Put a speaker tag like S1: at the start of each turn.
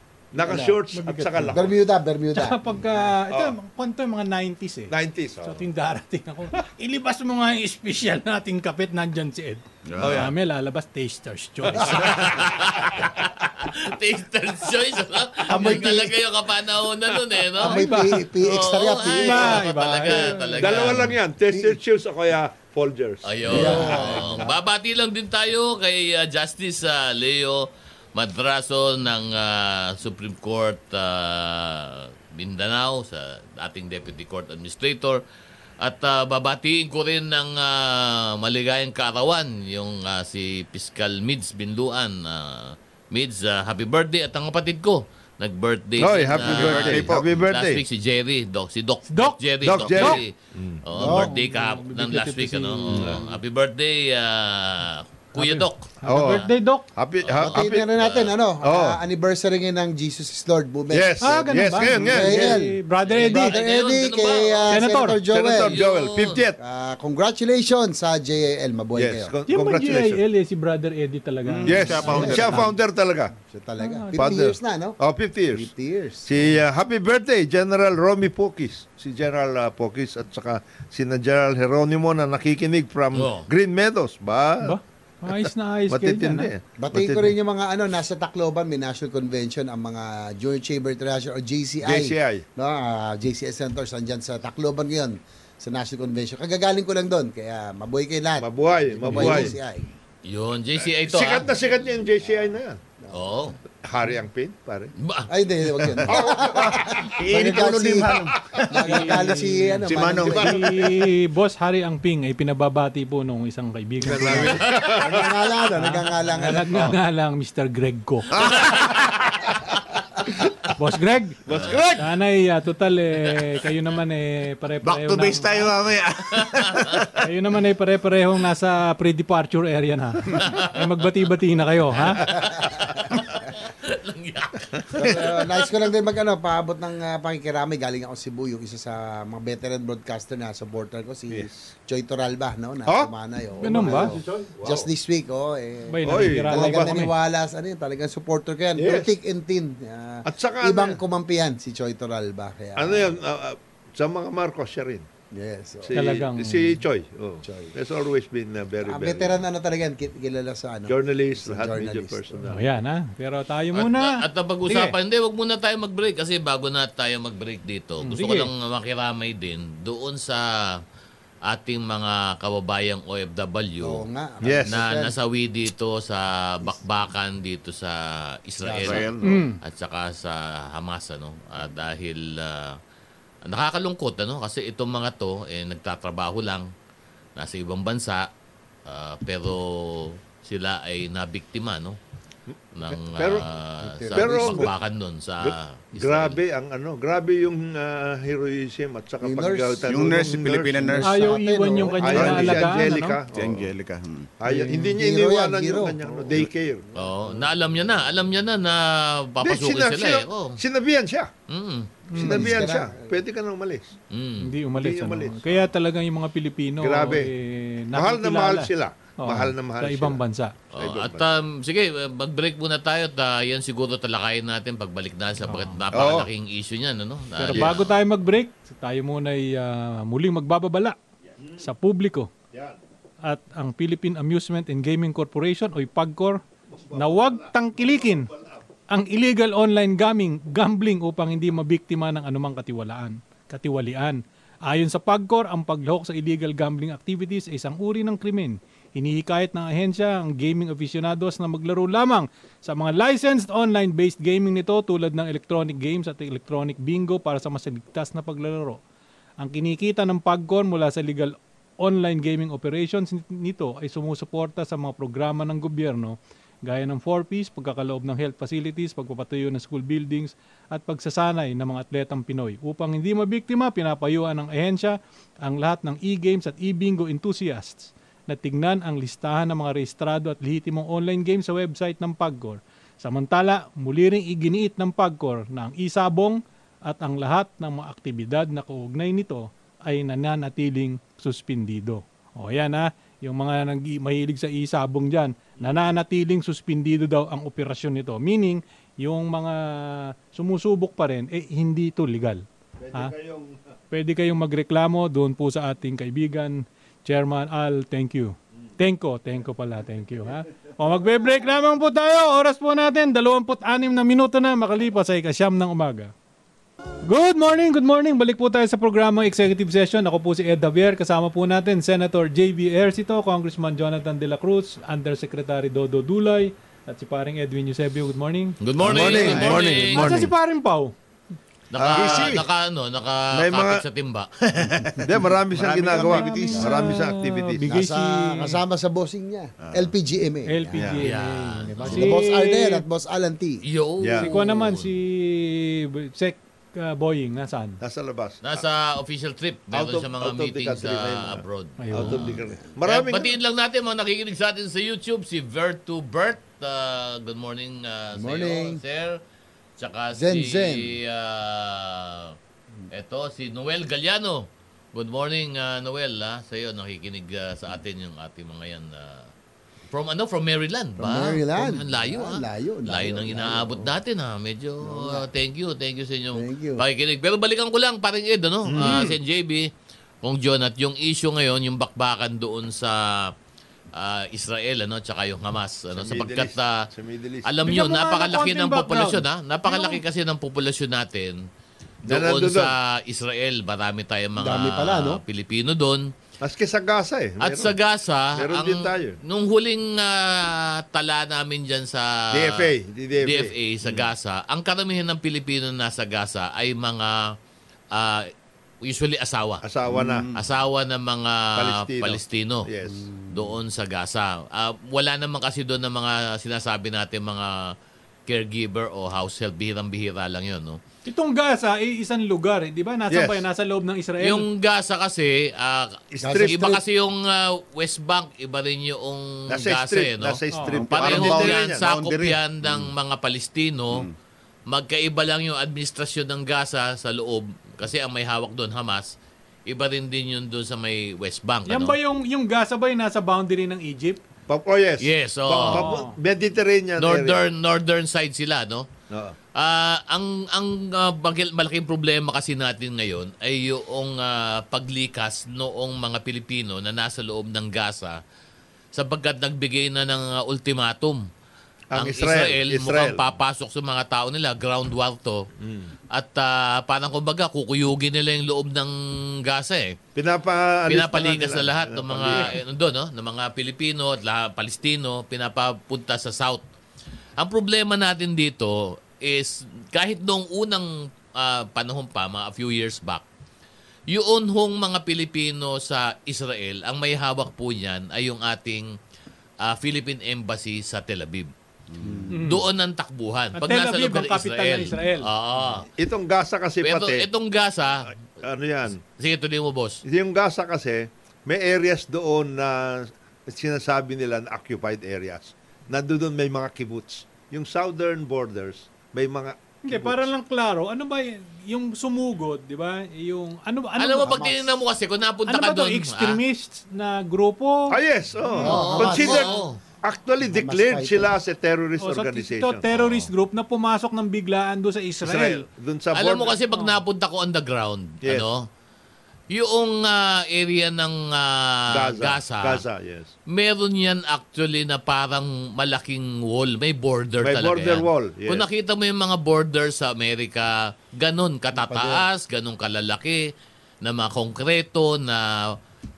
S1: naka-shorts at saka lak.
S2: Bermuda, Bermuda.
S3: Kapag, ah, ito, kwento yung mga 90s eh.
S1: 90s.
S3: So,
S1: Oh.
S3: ting darating ako. Ilibas mo nga yung special nating kapit, nandyan si Ed.
S4: Oh,
S3: Oh, Kami lalabas Taster's Choice.
S5: Taster's choice. ano? Yun talaga yung kapanahonan nun eh, no?
S2: Amoy Ah, P- PX na
S5: Oo,
S2: yan,
S5: ay,
S2: PX.
S3: Iba, iba.
S5: Talaga, talaga.
S1: Dalawa lang yan, tested shoes o kaya Folgers.
S5: Ayun. Babati lang din tayo kay uh, Justice uh, Leo Madraso ng uh, Supreme Court uh, Mindanao sa ating Deputy Court Administrator. At uh, babatiin ko rin ng uh, maligayang karawan yung uh, si Piskal Mids Binduan. Uh, Mids, uh, happy birthday at ang kapatid ko. Nag-birthday.
S1: Hoy,
S5: din,
S1: happy
S5: uh,
S1: birthday po. Happy birthday.
S5: Last week si Jerry, Doc, si Doc,
S3: Doc?
S5: Jerry,
S1: Doc Mm. Jerry.
S5: Oo, birthday ka ng last week. Ano? Oo. Happy birthday, ah, Kuya Doc.
S3: Happy
S1: Oo.
S3: birthday, Doc.
S1: Happy,
S2: Okay, na rin natin, ano,
S1: Oh.
S2: ah, anniversary ngayon ng Jesus is Lord movement.
S3: Ah, ganun ba?
S2: ngayon,
S3: Kay
S2: ngayon.
S3: Brother Eddie.
S2: Brother
S5: Ay,
S2: Eddie,
S5: ganun, ganun
S2: kay
S5: ba?
S2: ah,
S3: Senator.
S2: Senator, Joel.
S5: Joel,
S1: 50th.
S2: Ah, congratulations sa JAL, mabuhay kayo.
S1: con-
S3: Yung mga GIL eh, si Brother Eddie talaga.
S1: Yes,
S4: Siya founder.
S1: siya founder talaga.
S2: Siya talaga.
S5: Ah,
S2: 50
S1: Father.
S2: years na, no?
S1: Oh, 50 years.
S2: 50 years.
S1: Si uh, Happy Birthday General Romy Pokis, si General uh, Pokis at saka si na General Jeronimo na nakikinig from
S5: Oo.
S1: Green Meadows
S3: Ba?
S1: ba?
S3: Ayos na ayos kayo dyan.
S1: Matitindi. eh.
S3: ah.
S2: Batiin ko
S1: Matitindi.
S2: rin yung mga ano, nasa Tacloban, may National Convention, ang mga Joint Chamber International or JCI.
S1: JCI.
S2: No, ah, JCI Centers, andyan sa Tacloban ngayon, sa National Convention. Kagagaling ko lang doon, kaya mabuhay kayo lahat.
S1: Mabuhay, mabuhay.
S2: JCI.
S5: Yun, JCI ito.
S1: Sikat na sikat niya yung JCI na yan.
S5: ah. Oo.
S1: Hari ang pin, pare.
S5: Ba-
S2: Ay, hindi, hindi, wag yun.
S4: Iinit
S2: Mananalo
S4: ulo ni
S2: si-
S4: Manong.
S2: Mananalo si, ano,
S4: Si Manong.
S2: Manong.
S3: Si Boss Harry Angping ay pinababati po nung isang kaibigan.
S2: Nagkangala, ano, nagkangala nga.
S1: Oh.
S3: Nagnangalang Mr. Greg ko.
S1: Ah.
S3: Boss Greg,
S1: Boss Greg!
S3: sana'y ah, total eh, kayo naman eh
S4: Back
S3: pare-pareho
S4: to base
S3: ng-
S4: tayo mamaya.
S3: Kayo naman ay pare-parehong nasa pre-departure area na. ay magbati-bati na kayo, ha?
S5: yak.
S2: uh, nice ko lang din mag ano, paabot ng uh, pakikiramay. Galing ako Cebu, yung isa sa mga veteran broadcaster na supporter ko, si
S1: Yes.
S2: Joy Toralba, no? Na
S1: Huh?
S2: tumanay. Oh,
S3: Ganun ba?
S2: Ano, Just this week, oh. Eh,
S3: Bay, nakikiralay
S1: Oy,
S3: ba
S2: talagang
S3: kami?
S2: naniwala sa ano yun, talagang supporter ko yan.
S1: Yes.
S2: Pero thick and thin. Ah,
S1: At saka ano
S2: ibang
S1: yan?
S2: kumampihan si Joy Toralba. Kaya,
S1: Ano yan, ah, ah, sa mga Marcos siya rin.
S2: Yes. oh.
S1: Si,
S3: Talagang-
S1: si Choi. Oh.
S2: Choi.
S1: Has always been uh, very,
S2: Ah,
S1: very...
S2: veteran ano talaga yan, ki- kilala sa ano.
S1: Journalist, lahat media
S2: Journalist,
S1: personal.
S3: Ayan ha. Pero tayo
S5: At,
S3: muna.
S5: at, napag-usapan, hindi, wag muna tayo mag-break kasi bago na tayo mag-break dito, gusto
S3: sige.
S5: ko lang makiramay din doon sa ating mga kababayang OFW
S2: Oo nga.
S1: Yes.
S5: na nasawi dito sa bakbakan dito sa Israel,
S4: Israel, no?
S5: at saka sa Hamas ano Ah, dahil ah, nakakalungkot ano kasi itong mga to eh, nagtatrabaho lang nasa ibang bansa ah, pero sila ay nabiktima no ng
S1: Pero-
S5: ah, sa
S1: pero-
S5: bakbakan nun sa Israel.
S1: Grabe ang ano, grabe yung ah, heroism at saka
S2: Yung
S1: paggawitan.
S4: Yung nurse, si Filipina nurse.
S3: Ayaw
S2: natin,
S3: iwan
S2: oh.
S3: yung kanyang
S1: Ayaw ni si
S3: alagaan.
S1: Angelica.
S3: Ano?
S4: Si
S1: Oo.
S4: Angelica. hmm.
S1: Ayaw, hindi niya
S2: Hero yan,
S1: iniwanan
S2: hero.
S1: yung kanyang ano, daycare.
S5: Oo, na alam niya na, alam niya na na
S1: Hindi,
S5: papasukin
S1: sina-
S5: sila eh.
S1: sina-
S5: Oo.
S1: Sinabihan siya.
S5: Mm.
S2: Hmm.
S1: Sinabihan
S2: Umalis ka
S1: siya.
S2: na.
S1: Pwede ka nang umalis.
S5: Mm.
S3: Hindi umalis.
S1: Hindi
S3: ano.
S1: umalis.
S3: Kaya talagang yung mga Pilipino
S1: Grabe.
S3: eh,
S1: Mahal na
S3: nakikilala.
S1: mahal sila.
S3: Oo,
S1: mahal na mahal
S3: Sa ibang
S1: sila.
S3: bansa.
S5: Oh, at um, sige, mag-break muna tayo at ah, yan siguro talakayin natin pagbalik na sa bakit napakalaking issue niyan ano.
S3: Pero
S1: Ah,
S5: Dahil,
S3: bago tayo mag-break, tayo muna ay ah, muling magbababala sa publiko. At ang Philippine Amusement and Gaming Corporation o PAGCOR na huwag tangkilikin ang illegal online gaming, gambling upang hindi mabiktima ng anumang katiwalaan, katiwalian. Ayon sa PAGCOR, ang paglahok sa illegal gambling activities ay isang uri ng krimen. Hinihikayat ng ahensya ang gaming aficionados na maglaro lamang sa mga licensed online-based gaming nito tulad ng electronic games at electronic bingo para sa mas ligtas na paglalaro. Ang kinikita ng PAGCON mula sa legal online gaming operations nito ay sumusuporta sa mga programa ng gobyerno gaya ng 4Ps, pagkakaloob ng health facilities, pagpapatayo ng school buildings, at pagsasanay ng mga atletang Pinoy. Upang hindi mabiktima, pinapayuan ng ahensya ang lahat ng e-games at e-bingo enthusiasts na tignan ang listahan ng mga rehistrado at lehitimong online games sa website ng PAGCOR. Samantala, muli ring iginiit ng PAGCOR na ang isabong at ang lahat ng mga aktibidad na kaugnay nito ay nananatiling suspindido. O yan ha, yung mga nag mahilig sa isabong dyan, nananatiling suspindido daw ang operasyon nito. Meaning, yung mga sumusubok pa rin, eh hindi ito legal. Pwede, kayong... Pwede kayong magreklamo doon po sa ating kaibigan, Chairman Al, thank you. Tenko, tenko pala, thank you ha. O magbe-break lamang po tayo, oras po natin, 26 na minuto na makalipas sa ikasyam ng umaga. Good morning, good morning. Balik po tayo sa programang Executive Session. Ako po si Ed Javier. Kasama po natin Senator J.B. Ercito, Congressman Jonathan De La Cruz, Undersecretary Dodo Dulay, at si paring Edwin Eusebio. Good morning.
S5: Good morning.
S4: Morning,
S5: Good morning.
S4: morning,
S3: Asa si paring Pau?
S5: Naka,
S1: busy.
S5: naka ano, naka
S1: Ah, May mga-
S5: kapit sa timba.
S1: Hindi, marami siyang
S4: Marami
S1: ginagawa.
S4: kang activities.
S1: Marami siyang activities.
S3: Big-
S2: Nasa,
S3: si-
S2: kasama sa bossing niya. LPGMA.
S3: LPGA.
S5: Yan.
S2: Yan.
S3: Si-
S2: Sila Diba? Boss Arden at Boss Alan T.
S5: Yo.
S1: Yeah.
S3: Si Kuya naman, si Sec uh, Boying, nasaan?
S1: Nasa labas.
S5: Nasa official trip,
S1: Out
S5: meron
S1: of-
S5: siya
S1: out
S5: mga
S1: of the
S5: meetings
S1: country na yun,
S5: sa
S1: ah.
S5: abroad.
S1: Out of the country.
S5: Maraming...
S1: Maraming...
S5: batiin lang natin mga nakikinig sa atin sa YouTube, si Vertu Bert. ah, good morning, ah,
S2: Good
S5: sa
S2: morning.
S5: iyo, sir. Tsaka
S2: Zen,
S5: si...
S2: Zen.
S5: ah, eto, si Noel Galliano. Good morning, ah, Noel. ah, sa iyo, nakikinig ah, sa atin yung ating mga yan. ah, from ano? From Maryland.
S2: From
S5: ba?
S2: Maryland.
S5: From- ang layo,
S2: Ah,
S5: ah.
S2: layo, layo,
S5: Layo ng
S2: layo.
S5: inaabot natin, ah. Medyo, ah, thank you. Thank you sa inyong
S2: Thank you.
S5: pakikinig. Pero balikan ko lang, parang Ed, ano?
S1: Mm-hmm.
S5: ah, Sen JB, kung John, at yung issue ngayon, yung bakbakan doon sa ah, Israel, ano? Tsaka yung Hamas, ano?
S1: Sa Middle
S5: sapagkat,
S1: East.
S5: ah,
S1: Sa Middle East.
S5: alam
S3: Bigyan mo
S5: nyo,
S3: nga ng
S5: napakalaki
S3: konting
S5: ng
S3: background.
S5: populasyon, ha? Napakalaki kasi ng populasyon natin
S1: Ano? Na
S5: doon
S1: nandun
S5: sa Israel. Marami tayong mga
S2: Dami pala, no?
S5: Pilipino doon.
S1: Maski sa Gaza eh.
S5: At
S1: Meron.
S5: sa Gaza,
S1: Meron
S5: ang,
S1: din tayo.
S5: nung huling ah, tala namin dyan sa
S1: DFA, di DFA.
S5: DFA sa Gaza, ang karamihan ng Pilipino na nasa Gaza ay mga ah, usually asawa.
S1: Asawa na.
S5: Mm. Asawa ng mga
S1: mm. Palestino.
S5: Palestino,
S1: Yes.
S5: doon sa Gaza. Ah, wala naman kasi doon ng mga sinasabi natin mga caregiver o house help. Bihirang-bihira lang yun. No?
S3: Itong Gaza ay isang lugar, eh, di ba? Nasa
S4: Yes.
S3: ba? yan? Nasa loob ng Israel.
S5: Yung Gaza kasi, ah,
S4: Strip,
S5: iba
S4: strip.
S5: kasi yung ah, West Bank, iba rin yung
S4: Nasa
S5: Gaza eh,
S4: strip.
S5: no?
S4: Nasa
S5: Pareho
S4: strip. Parang
S5: yan,
S4: boundary
S5: sakop
S4: boundary. Mm.
S5: yan ng mga Palestino. Magkaiba lang yung administrasyon ng Gaza sa loob kasi ang may hawak doon Hamas. Iba rin din yun doon sa may West Bank.
S3: Yan
S5: ano?
S3: ba yung, yung Gaza ba yung nasa boundary ng Egypt?
S1: Pa- oh, yes.
S5: Yes, oo.
S1: Pa- pa- Mediterranean area.
S5: Northern northern side sila, no?
S1: Oo.
S5: Ah, ang ang ah, bagil- malaking problema kasi natin ngayon ay yung ah, paglikas noong mga Pilipino na nasa loob ng Gaza sapagkat nagbigay na ng ah, ultimatum
S1: Ang Israel, Israel. Mm.
S5: mukhang papasok sa mga tao nila, ground war to. At ah, parang kumbaga kukuyugin nila yung loob ng Gaza eh.
S1: Pinapa ano,
S5: Pinapalikas na lahat ng mga eh, doon, no? ng mga Pilipino at lahat, Palestino, pinapapunta sa south. Ang problema natin dito is kahit noong unang ah, panahon pa, mga few years back, yun hong mga Pilipino sa Israel, ang may hawak po niyan ay yung ating ah, Philippine Embassy sa Tel Aviv. Doon ang takbuhan.
S3: Mm. At Tel Aviv ang capital ng Israel.
S5: Oo.
S1: Itong Gaza kasi
S5: Pero
S1: pati.
S5: itong Gaza,
S1: ano yan?
S5: sige tuloy mo boss.
S1: Yung Gaza kasi, may areas doon na sinasabi nila na occupied areas. Nandoon doon may mga kibbutz. Yung southern borders, may mga
S3: Hindi,
S1: kibbutz.
S3: para lang klaro, ano ba y- yung sumugod, di ba? Yung, ano, ba- ano,
S5: Alam mo,
S3: ba-
S5: pag tinignan mo kasi, kung
S3: ano
S5: napunta
S3: ba
S5: ka
S3: to,
S5: doon, ah,
S3: extremist na grupo?
S1: Ah, yes. Oh. Considered,
S5: oo.
S1: actually declared
S2: fighting.
S1: sila as a terrorist
S3: O, Oh, so,
S1: organization. Oh.
S3: ito, terrorist group na pumasok ng biglaan doon sa Israel.
S1: Israel. Doon sa
S5: alam mo
S1: border.
S5: kasi pag napunta ko on the ground,
S1: Yes.
S5: ano, yung ah, area ng ah,
S1: Gaza.
S5: Gaza,
S1: Gaza, yes.
S5: meron yan actually na parang malaking wall. May border
S1: May
S5: talaga
S1: border
S5: yan.
S1: wall, yes.
S5: Kung nakita mo yung mga border sa Amerika, ganun katataas, ganun kalalaki, na mga konkreto, na